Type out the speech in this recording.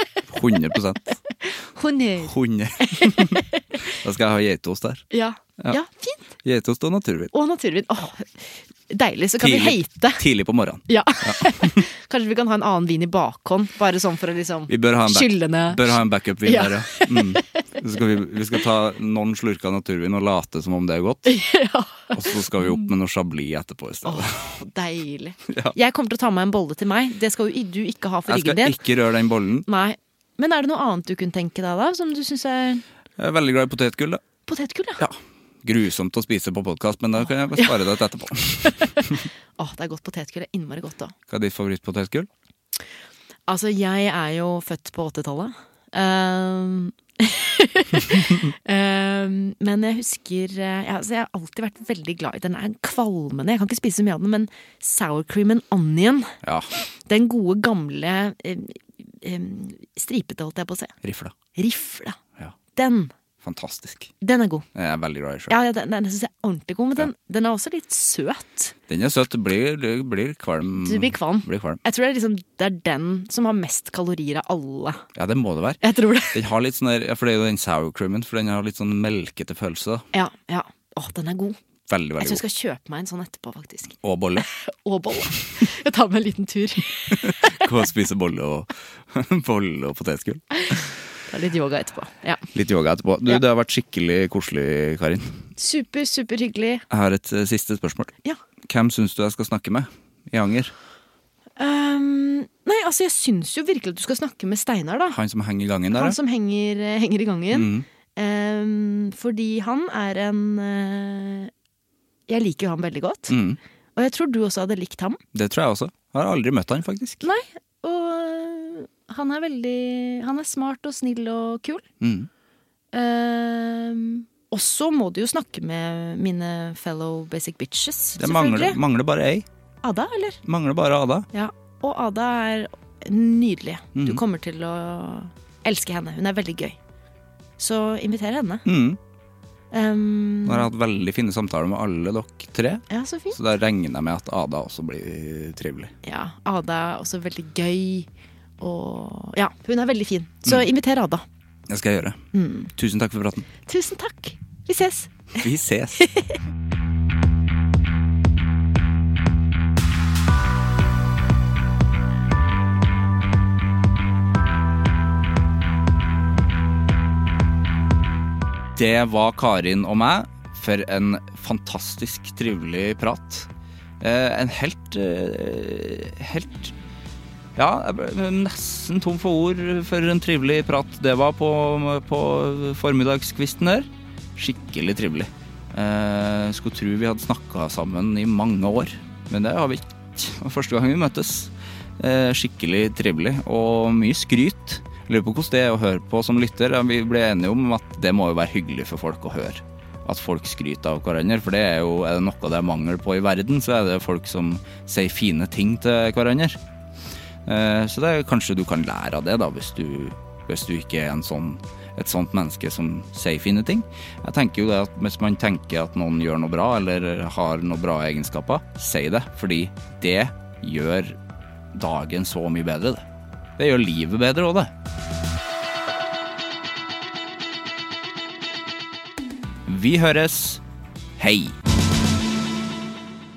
100 100 Honnør. Da skal jeg ha geitost der. Ja. Ja. ja, fint. Geitost og naturvin. Og naturvin. Åh, deilig. Så kan vi hate. tidlig på morgenen. Ja. Kanskje vi kan ha en annen vin i bakhånd, bare sånn for å liksom Vi bør ha en, back- skylle ned. bør ha en backup-vin Ja. der, ja. Mm. Så skal vi, vi skal ta noen slurker naturvin og late som om det er godt. Og så skal vi opp med noe chablis etterpå i stedet. Åh, deilig. Ja. Jeg kommer til å ta med en bolle til meg. Det skal jo i- du ikke ha for Jeg ryggen skal din. ikke røre den bollen. Nei. Men er det noe annet du kunne tenke deg, da? Som du syns er Jeg er veldig glad i potetgull, da. Potetgull, ja. Ja. Grusomt å spise på podkast, men da kan jeg bare spare det til etterpå. Åh, det er godt potetgull. Det er innmari godt, da. Hva er ditt favorittpotetgull? Altså, jeg er jo født på 80-tallet. Ehm, ehm, men jeg husker eh, jeg, altså, jeg har alltid vært veldig glad i Den er kvalmende. Jeg kan ikke spise så mye av den, men sour cream and onion. Ja, Den gode, gamle eh, em, stripete, holdt jeg på å si. rifla. Rifla. Ja. Den Fantastisk. Den er god. Jeg er veldig glad i sjøl. Ja, ja den, den syns jeg er ordentlig god, men den, den er også litt søt. Den er søt. Du blir, du blir kvalm. Du blir kvalm. Mm, Blir kvalm. Jeg tror det er, liksom, det er den som har mest kalorier av alle. Ja, det må det være. Jeg tror det. Den har litt sånn der, ja, for det er jo den sour creamen, for den har litt sånn melkete følelse. da. Ja, ja. Å, den er god. Veldig, veldig Jeg tror jeg god. skal kjøpe meg en sånn etterpå, faktisk. Og bolle. Og bolle. Jeg tar meg en liten tur. Det Gå og spise bolle og, bolle og potetgull. er litt yoga etterpå. Ja. Litt yoga etterpå. Du, Ja. Det har vært skikkelig koselig, Karin. Super, super hyggelig. Jeg har et eh, siste spørsmål. Ja. Hvem syns du jeg skal snakke med i Anger? Ehm, nei, altså, jeg syns jo virkelig at du skal snakke med Steinar, da. Han som henger i gangen der? Han Mm. ja? som henger, eh, henger i gangen. Ehm, fordi han er en eh, Jeg liker jo han veldig godt. Mm. Og jeg tror du også hadde likt ham. Det tror jeg også. Jeg har aldri møtt han, faktisk. Nei, og han er veldig Han er smart og snill og kul. Mm. Ehm, og så må du jo snakke med mine fellow basic bitches, Det mangler, selvfølgelig. mangler bare ei. Ada, eller? Mangler bare Ada. Ja. Og Ada er nydelig. Du Mm. kommer til å elske henne. Hun er veldig gøy. Så inviter henne. Mm. Ehm, Nå har jeg hatt veldig fine samtaler med alle dere tre, ja, så fint. så da regner jeg med at Ada også blir trivelig. Ja, Ada er også veldig gøy. Og ja, hun er veldig fin. Så Mm. inviter Ada. Det skal jeg gjøre. Tusen takk for praten. Tusen takk. Vi ses. Vi ses. Det var Karin og meg for en fantastisk trivelig prat. Eh, en helt eh, Helt Ja, jeg ble nesten tom for ord for en trivelig prat det var på, på formiddagskvisten her. Skikkelig trivelig. Eh, skulle tro vi hadde snakka sammen i mange år, men det har vi ikke. Det var Første gang vi møttes. Eh, skikkelig trivelig og mye skryt. Jeg lurer på hvordan det er å høre på som lytter. Ja, Vi ble enige om at det må jo være hyggelig for folk å høre. At folk skryter av hverandre, for det er jo er det noe det er mangel på i verden, så er det folk som sier fine ting til hverandre. Eh, Så det er, kanskje du kan lære av det, da, hvis du, hvis du ikke er en sånn, et sånt menneske som sier fine ting. Jeg tenker jo det at Hvis man tenker at noen gjør noe bra, eller har noen bra egenskaper, si det. Fordi det gjør dagen så mye bedre, det. Det gjør livet bedre òg, det. Vi høres. Hei!